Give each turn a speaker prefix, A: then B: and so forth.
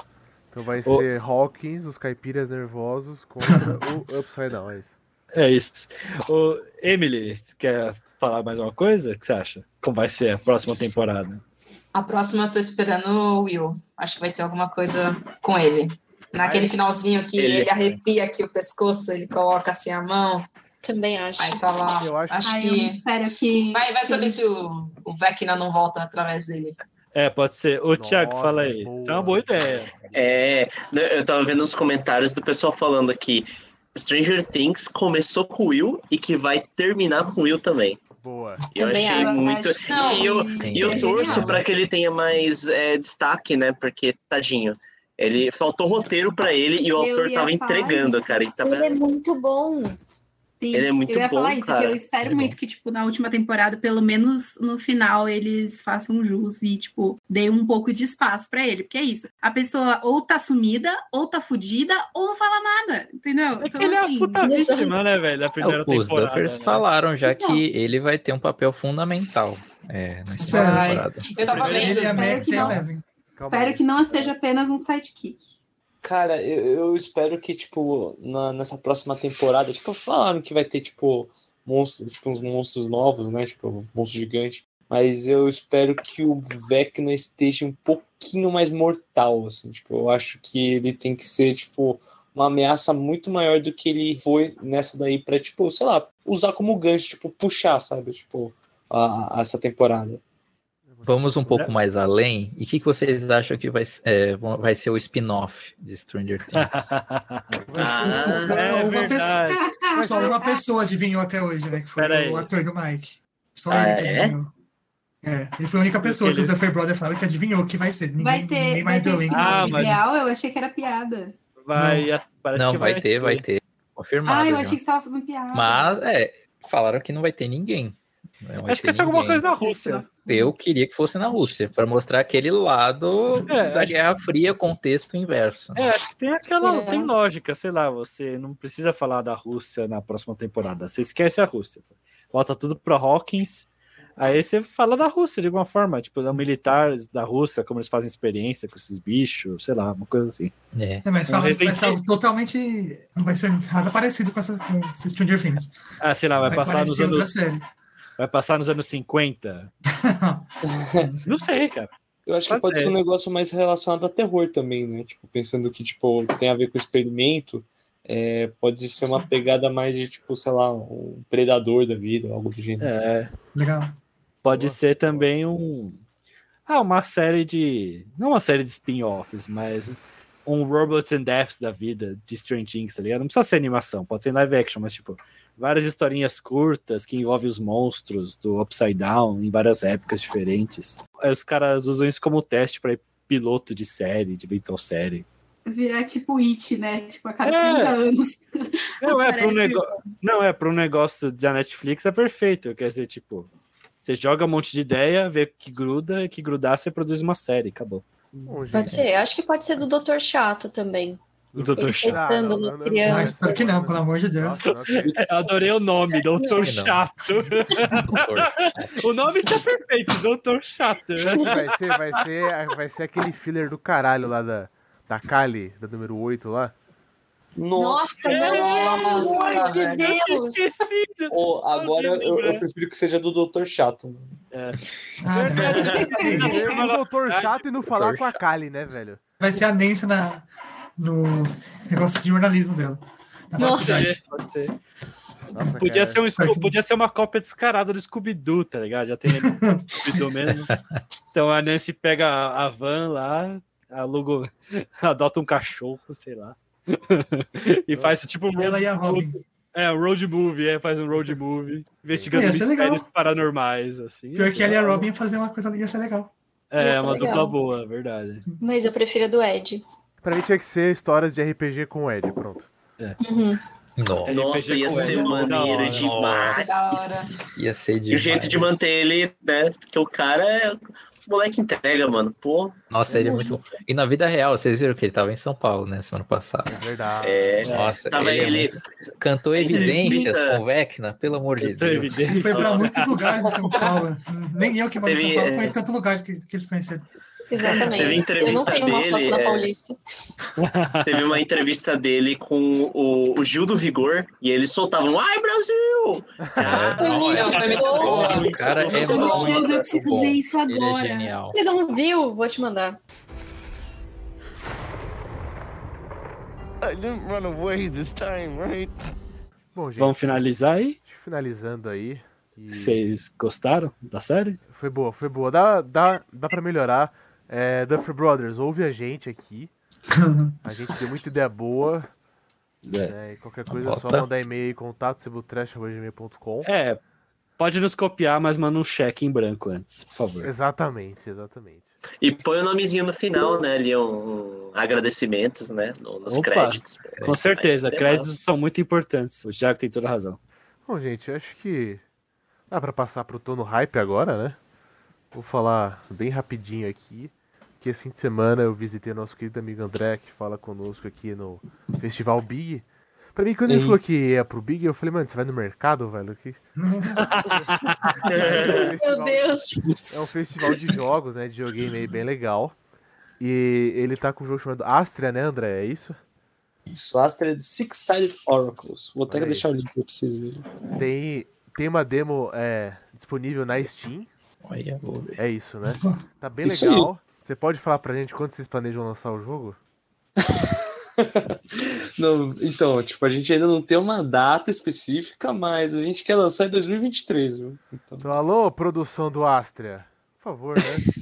A: Então vai
B: Ô.
A: ser Hawkins, os caipiras nervosos contra o Upside Down, é isso.
B: É isso. Ô, Emily, quer falar mais uma coisa? O que você acha? Como vai ser a próxima temporada?
C: A próxima eu tô esperando o Will. Acho que vai ter alguma coisa com ele. Naquele finalzinho que
D: Ele-
C: ele, arrepia aqui o pescoço, ele coloca assim a mão.
E: Também acho.
C: Aí tá lá.
A: Eu acho-
C: Acho
F: Ai, eu
C: que.
F: espero que.
C: Vai, vai saber se o, o Vecna não volta através dele.
B: É, pode ser. Ô, Thiago, fala aí.
A: boa.
B: Isso é uma boa ideia.
D: É, né, eu tava vendo os comentários do pessoal falando que Stranger Things começou com o Will e que vai terminar com o Will também.
A: Boa.
D: Eu
E: Também
D: achei
E: acho.
D: muito.
C: Não,
D: e eu, e eu
E: é
D: torço pra que ele tenha mais é, destaque, né? Porque, tadinho. Ele faltou roteiro pra ele e o
F: Eu
D: autor tava
F: falar
D: entregando, cara. Ele
E: Ele é
D: tava...
E: muito bom.
F: Sim,
D: Ele é muito
F: eu ia
D: bom,
F: falar isso,
D: cara.
F: que eu espero
G: Ele é
F: muito que, tipo, na última temporada, pelo menos no final, eles façam jus e, tipo, dê um pouco de espaço pra ele. Porque é isso. A pessoa ou tá sumida, ou tá fudida, ou não fala nada. Entendeu?
B: É que ele é a puta
E: Exato.
B: vítima, né, velho? Da primeira
G: Os
B: temporada.
G: Duffers
B: né?
G: falaram já
F: Então.
G: que ele vai ter um papel fundamental é, nessa
H: Espero.
G: temporada.
C: Eu tava vendo.
H: Ele a
F: espero que não. Espero que não seja apenas um sidekick.
I: Cara, eu, eu espero que, tipo, na- nessa próxima temporada, tipo, falaram que vai ter, tipo, monstros, tipo, uns monstros novos, né? Tipo, um monstro gigante. Mas eu espero que o Vecna esteja um pouquinho mais mortal, assim. Tipo, eu acho que ele tem que ser, tipo, uma ameaça muito maior do que ele foi nessa daí pra, tipo, sei lá, usar como gancho, tipo, puxar, sabe? Tipo, a, a- essa temporada.
G: Vamos um pouco mais além. E o que, que vocês acham que vai, é, vai ser o spin-off de Stranger Things?
D: Ah,
H: Só
B: É
H: uma
B: verdade.
H: Só uma pessoa adivinhou até hoje, né? Que foi
B: Pera aí.
H: o ator do Mike. Só
D: Ah,
H: ele que
D: é?
H: adivinhou. É, ele foi a única pessoa que os
B: Ele-
H: Duffer Brothers falaram que adivinhou o que vai ser. Ninguém,
F: Vai ter,
H: ninguém
F: vai
H: mais
F: ter
H: deu link.
B: Ah, mas-
F: real? Eu achei que era piada.
B: Vai, parece
G: não,
B: que
G: vai ter, vai ter. Confirmado.
F: Ah, eu
G: já.
F: achei que você tava fazendo piada.
G: Mas, é, falaram que não vai ter ninguém. Não vai
B: Acho que vai ser alguma coisa na Rússia.
G: Eu queria que fosse na Rússia, para mostrar aquele lado
B: É,
G: da Guerra Fria, contexto inverso.
B: É, acho que tem aquela.
E: É.
B: Tem lógica, sei lá, você não precisa falar da Rússia na próxima temporada. Você esquece a Rússia. Volta tudo pra Hawkins. Aí você fala da Rússia de alguma forma, tipo, da militares da Rússia, como eles fazem experiência com esses bichos, sei lá, uma coisa assim.
G: É.
H: É, mas
B: Um
H: fala que vai ser totalmente. Não vai ser nada parecido com essa com Stranger Things.
B: Ah, sei lá, vai, passar nos anos. Vai passar nos anos 50. Não sei, cara.
I: Eu acho que
B: Mas
I: pode
B: é.
I: ser um negócio mais relacionado a terror também, né? Tipo, pensando que, tipo, tem a ver com experimento, é, pode ser uma pegada mais de, tipo, sei lá, um predador da vida, algo do gênero.
B: É,
H: Legal.
B: pode
A: Boa.
B: ser também um. Ah, uma série de. Não uma série de spin-offs, mas um Robots and Deaths da vida de Strange Things, tá ligado? Não precisa ser animação, pode ser live action, mas tipo, várias historinhas curtas que envolvem os monstros do Upside Down em várias épocas diferentes. Aí os caras usam isso como teste para piloto de série, de eventual série.
F: Virar tipo It, né? Tipo, a cada
B: É.
F: 30 anos.
B: Não é um
F: Aparece-
B: negócio, não é um negócio da Netflix é perfeito, quer dizer, tipo, você joga um monte de ideia, vê que gruda, e que grudar você produz uma série, acabou.
A: Gente.
E: Pode ser. Acho que pode ser do Doutor Chato também.
B: O Doutor Chato.
E: testando nas crianças.
H: Ah, espero que não, pelo amor de Deus.
A: Nossa, não.
B: Eu adorei o nome, Doutor
G: Não.
B: Chato. O nome tá perfeito, Doutor Chato.
A: Vai ser, vai, ser, vai ser aquele filler do caralho lá da, da Kali, da número 8 lá.
E: Nossa,
C: Nossa,
E: amor de
C: velho.
E: Deus.
B: Esquecido.
I: Ou agora eu, eu prefiro que seja do Dr. Chato. né?
H: Ah,
A: um doutor
B: Chato.
A: e não falar
G: Doutor
A: com a Kali, né, velho?
H: Vai ser a Nancy na, no negócio de jornalismo dela. Na
E: Nossa.
B: Pode ser.
A: Nossa,
B: Podia
A: cara.
B: ser, um, podia ser uma cópia descarada do Scooby-Doo, tá ligado? Já tem ele no Scooby-Doo mesmo. Então a Nancy pega a, a van lá, aluga, adota um cachorro, sei lá. e faz tipo um
H: Ela
B: road
H: e a Robin.
B: É, um road movie, é, faz um road movie, investigando
H: Ia ser
B: mistérios
H: legal.
B: paranormais, assim.
H: Pior
B: Ia
H: que ela e a. Robin ia fazer uma coisa ali, ia ser legal.
B: É,
E: Ia ser
B: uma
E: legal.
B: dupla boa, verdade.
E: Mas eu prefiro a do Ed.
A: Pra mim tinha que ser histórias de RPG com o Ed, pronto.
E: Uhum.
G: Nossa,
D: Nossa, ia
B: com
D: ser
B: da
D: maneiro demais.
G: Ia ser
D: E
G: demais.
D: o jeito de manter ele, né? Porque o cara é. O moleque entrega, mano. Pô,
G: Nossa, ele é muito bom. E na vida real, vocês viram que ele tava em São Paulo, né, semana passada.
A: É verdade.
D: é.
G: Nossa,
D: Tava
G: ele, é
D: ele.
G: muito- cantou evidências
D: Entrevista-
G: com Vecna, pelo amor de Deus.
H: Ele foi pra muitos lugares em São Paulo. Nem eu que moro em São Paulo
D: é,
H: conheço tanto lugar que, que eles conheceram.
E: Exatamente.
D: Teve
E: Eu não
D: entrevista
E: tenho uma foto
D: dele,
E: na
D: é.
E: Paulista.
D: Teve uma entrevista dele com o, o Gil do Vigor e eles soltavam Ai, Brasil! Ah,
E: foi
C: muito boa.
G: O cara é
C: Muito bom.
F: Deus, eu preciso
G: bom.
F: ver isso
G: Ele é
F: agora.
G: genial.
E: Você não viu? Vou te mandar.
J: I didn't run away this time, right?
A: Bom, gente,
B: Vamos finalizar aí?
A: finalizando aí. e-
B: Vocês gostaram da série?
A: Foi boa, foi boa. Dá, dá, dá pra melhorar. É, Duffer Brothers, ouve a gente aqui. A gente deu muita ideia boa.
B: É.
A: né, e qualquer coisa é só mandar e-mail contato cebutrash.gmail.com.
B: É, pode nos copiar, mas manda um cheque em branco antes, por favor.
A: Exatamente, exatamente.
D: E põe o nomezinho no final, né? Ali um, um agradecimentos, né? no- nos
B: Opa.
D: créditos.
B: Com certeza, créditos são muito importantes. O Thiago tem toda a razão.
A: Bom, gente, eu acho que dá pra passar pro Tô no Hype agora, né? Vou falar bem rapidinho aqui. Que esse fim de semana eu visitei nosso querido amigo André, que fala conosco aqui no Festival Big. Pra mim, quando ele falou que ia pro Big, eu falei, mano, você vai no mercado, velho? Que... É um
E: Meu
A: festival-
E: Deus.
A: É um festival de jogos, né? De videogame aí bem legal. E ele tá com um jogo chamado Astria, né, André? É isso?
I: Isso, Astra de Six-Sided Oracles. Vou até
A: Olha aí.
I: deixar o link pra vocês verem.
A: Tem, tem uma demo é, disponível na Steam.
G: Olha, vou ver.
A: É isso, né? Tá bem
I: Isso
A: legal. Você pode falar pra gente quando vocês planejam lançar o jogo?
I: Não, então, tipo, a gente ainda não tem uma data específica, mas a gente quer lançar em 2023, viu? Então,
A: Então, alô, produção do Astria. Por favor, né?